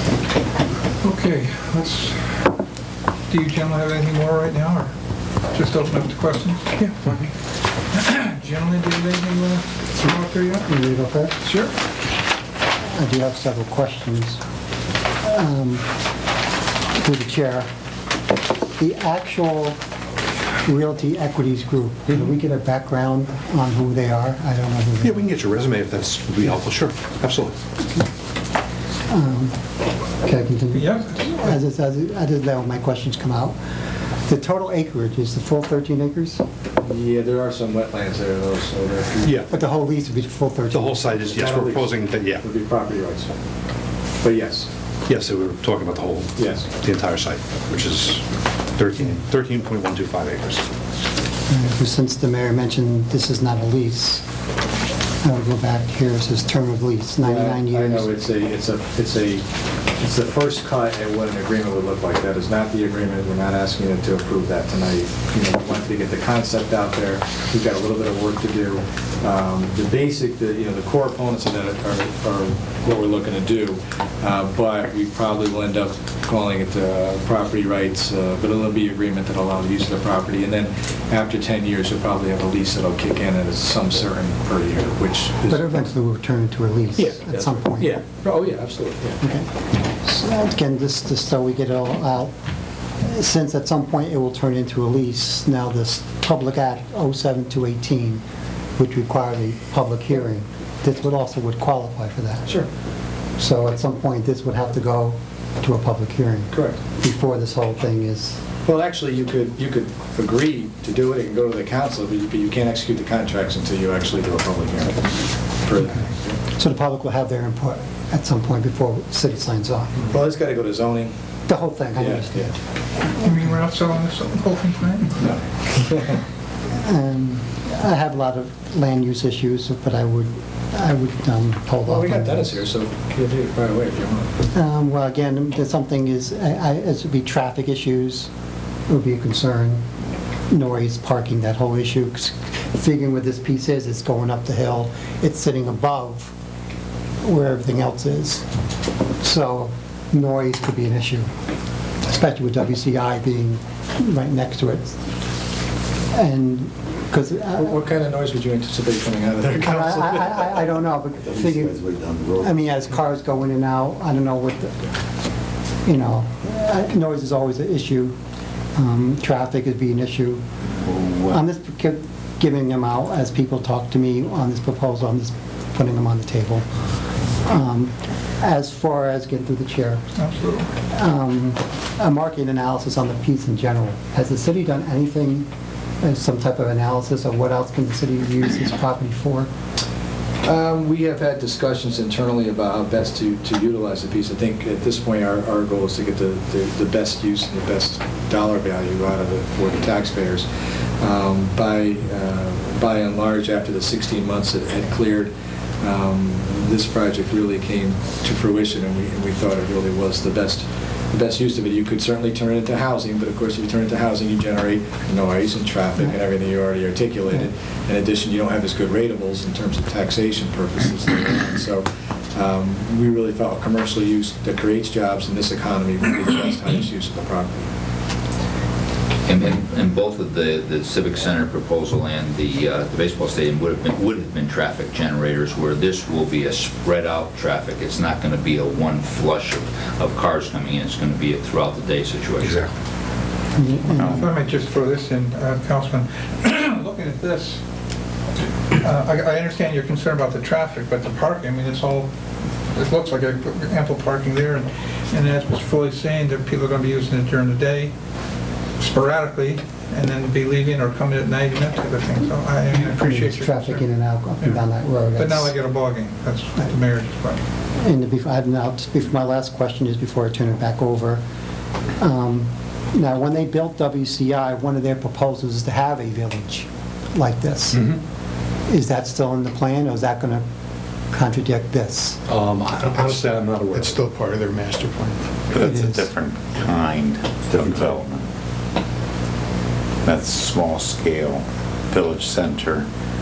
Okay, let's, do you gentlemen have anything more right now, or just open up to questions? Yeah. Gentlemen, do you have anything uh, you want to throw out there yet? Can we go first? Sure. I do have several questions. Um, Through the chair, the actual Realty Equities Group, do we get a background on who they are? I don't know who Yeah, they we can get your resume if that's, would be helpful, sure, absolutely. are. Can I continue? Yeah. As it, as it, I did let my questions come out. The total acreage is the full 13 acres? Yeah, there are some wetlands there though, so there are a few- Yeah, But the whole lease would be the full 13? the whole site is, yes, we're proposing that, yeah, would be property rights. But yes, yes, we were talking about the whole, Yes. the entire site, which is 13, 13.125 acres. Uh, Since the mayor mentioned this is not a lease, I'll go back here, it says term of lease, 99 I- years. I know, it's a, it's a, it's a, it's the first cut at what an agreement would look like. That is not the agreement, we're not asking you to approve that tonight. You know, we wanted to get the concept out there, we've got a little bit of work to do. Um, The basic, the, you know, the core components of that are, are what we're looking to do, Uh, but we probably will end up calling it uh, property rights, uh, but it'll be agreement that allow the use of the property, and then after 10 years, you'll probably have a lease that'll kick in at some certain per year, which is... But eventually we'll turn into a lease at some point. Yeah, oh, yeah, absolutely, yeah. So Again, this, just so we get it all out, since at some point it will turn into a lease, now this Public Act 07218, which requires a public hearing, this would also would qualify for that. Sure, So at some point, this would have to go to a public hearing. correct. Before this whole thing is, Well, actually, you could, you could agree to do it, and go to the council, but you- but you can't execute the contracts until you actually do a public hearing for that. so the public will have their input at some point before city signs off. Well, it's got to go to zoning. The whole thing, I understand. You mean we're not selling this whole thing tonight? No. Um, I have a lot of land use issues, but I would, I would um, hold off. Well, we on got that. Dennis here, so you do it right away if you want. Um, Well, again, there's something is, I- I- it would be traffic issues, it would be a concern, noise, parking, that whole issue. 'Cause Figuring where this piece is, it's going up the hill, it's sitting above where everything else is. So noise could be an issue, especially with WCI being right next to it. And, uh, because What- I What kind of noise would you anticipate coming out of there, I- council? I- I don't know, but figuring... I mean, as cars go in and out, I don't know what, the- you know, uh, noise is always an issue. Um, Traffic would be an issue. I'm just gi- giving them out as people talk to me on this proposal, I'm just putting them on the table. Um, As far as getting through the chair, Absolutely. um, a market analysis on the piece in general. Has the city done anything, uh, some type of analysis of what else can the city use this property for? Um, We have had discussions internally about how best to to utilize the piece. I think at this point, our our goal is to get the the the best use and the best dollar value out of it for the taxpayers. Um, By uh, by and large, after the 16 months it had cleared, um, this project really came to fruition, and we and we thought it really was the best the best use of it. You could certainly turn it into housing, but of course, if you turn it into housing, you generate noise and traffic and everything you already articulated. In addition, you don't have as good ratables in terms of taxation purposes. So um, we really thought commercial use that creates jobs in this economy would be the best highest use of the property. And, and and both of the, the Civic Center proposal and the, uh, the baseball stadium would have been, would have been traffic generators, where this will be a spread out traffic. It's not gonna be a one flush of, of cars coming in, it's gonna be a throughout the day situation. If I might just throw this in, uh, Councilman, looking at this, uh, I I understand your concern about the traffic, but the parking, I mean, it's all, it looks like ample parking there, and and as Mr. Foley's saying, that people are going to be using it during the day sporadically, and then be leaving or coming at night and that type of thing, so I I mean, I appreciate your Traffic in concern. and out, up and down that road. But now that's- they get a ballgame, that's what the mayor's point. And bef- I've now, bef- my last question is before I turn it back over. Um, Now, when they built WCI, one of their proposals is to have a village like this. Hmm. Mm-hmm. Is that still in the plan, or is that going to contradict this? Um, Honestly, I'm not aware. It's still part of their master plan. But it's a It is. different kind of development. That's small scale, village center,